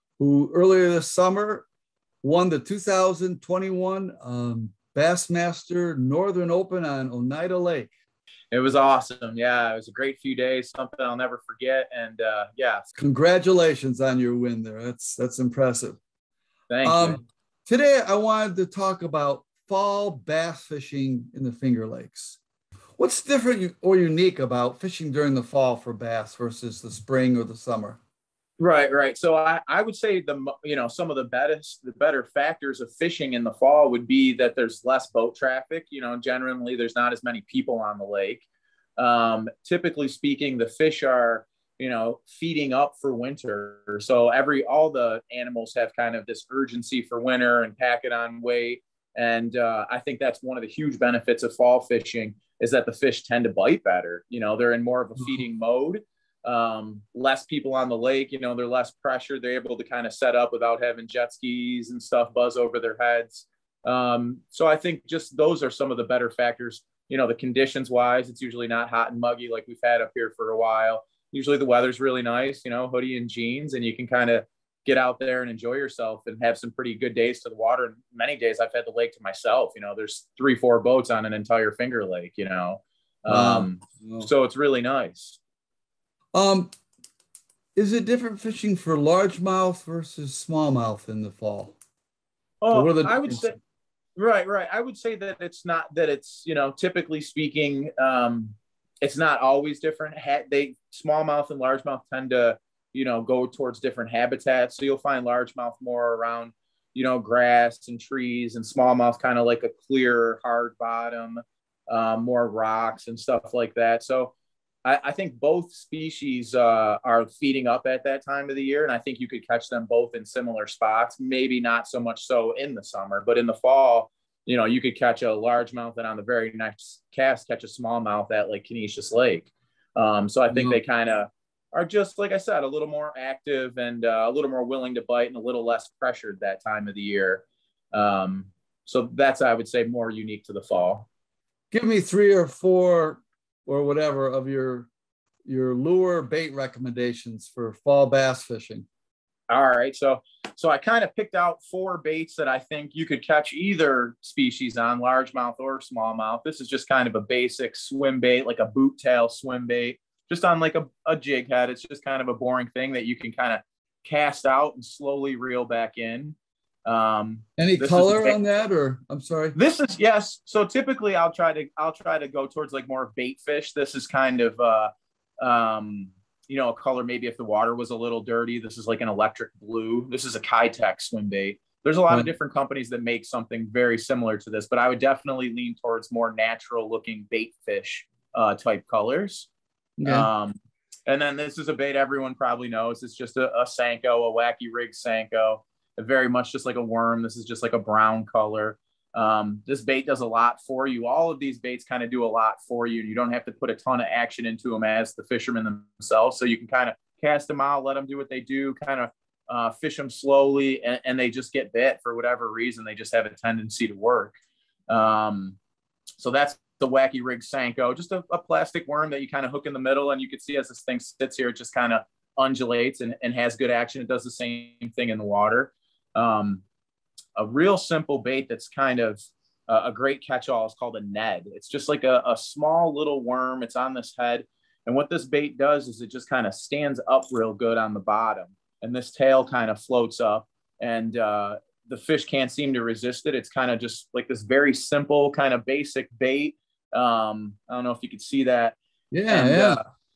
who earlier this summer won the 2021 um, Bassmaster Northern Open on Oneida Lake. It was awesome. Yeah, it was a great few days, something I'll never forget. And uh, yeah, congratulations on your win there. That's that's impressive. Thanks. Um, today, I wanted to talk about fall bass fishing in the Finger Lakes. What's different or unique about fishing during the fall for bass versus the spring or the summer? Right, right. So I, I would say the you know some of the best the better factors of fishing in the fall would be that there's less boat traffic. You know, generally there's not as many people on the lake. Um, typically speaking, the fish are you know feeding up for winter. So every all the animals have kind of this urgency for winter and pack it on weight. And uh, I think that's one of the huge benefits of fall fishing is that the fish tend to bite better. You know, they're in more of a mm-hmm. feeding mode. Um, less people on the lake, you know, they're less pressure. They're able to kind of set up without having jet skis and stuff buzz over their heads. Um, so I think just those are some of the better factors. You know, the conditions wise, it's usually not hot and muggy like we've had up here for a while. Usually the weather's really nice, you know, hoodie and jeans, and you can kind of get out there and enjoy yourself and have some pretty good days to the water. And many days I've had the lake to myself. You know, there's three, four boats on an entire Finger Lake. You know, um, wow. so it's really nice. Um, is it different fishing for largemouth versus smallmouth in the fall? Oh, I would say, right, right. I would say that it's not that it's you know typically speaking, um, it's not always different. They smallmouth and largemouth tend to you know, go towards different habitats. So you'll find largemouth more around, you know, grass and trees and smallmouth kind of like a clear, hard bottom, um, more rocks and stuff like that. So I, I think both species uh, are feeding up at that time of the year. And I think you could catch them both in similar spots, maybe not so much so in the summer, but in the fall, you know, you could catch a largemouth and on the very next cast, catch a smallmouth at like Conesus Lake. Um, so I think mm-hmm. they kind of, are just like I said, a little more active and uh, a little more willing to bite and a little less pressured that time of the year. Um, so that's I would say more unique to the fall. Give me three or four or whatever of your your lure bait recommendations for fall bass fishing. All right, so so I kind of picked out four baits that I think you could catch either species on, largemouth or smallmouth. This is just kind of a basic swim bait, like a boot tail swim bait just on like a, a jig head. It's just kind of a boring thing that you can kind of cast out and slowly reel back in. Um, Any color on that, or I'm sorry. This is yes. So typically, I'll try to I'll try to go towards like more bait fish. This is kind of uh, um, you know a color maybe if the water was a little dirty. This is like an electric blue. This is a Keitech swim bait. There's a lot of different companies that make something very similar to this, but I would definitely lean towards more natural looking bait fish uh, type colors. Yeah. Um, and then this is a bait everyone probably knows. It's just a, a Senko, a wacky rig Senko, very much just like a worm. This is just like a brown color. Um, this bait does a lot for you. All of these baits kind of do a lot for you. You don't have to put a ton of action into them as the fishermen themselves. So you can kind of cast them out, let them do what they do, kind of uh, fish them slowly, and, and, they just get bit for whatever reason. They just have a tendency to work. Um, so that's the wacky rig Senko, just a, a, plastic worm that you kind of hook in the middle. And you can see as this thing sits here, it just kind of undulates and, and has good action. It does the same thing in the water. Um, a real simple bait that's kind of uh, a great catch-all is called a Ned. It's just like a, a small little worm. It's on this head. And what this bait does is it just kind of stands up real good on the bottom. And this tail kind of floats up. And uh, the fish can't seem to resist it. It's kind of just like this very simple, kind of basic bait um, I don't know if you could see that. Yeah, and, yeah. Uh,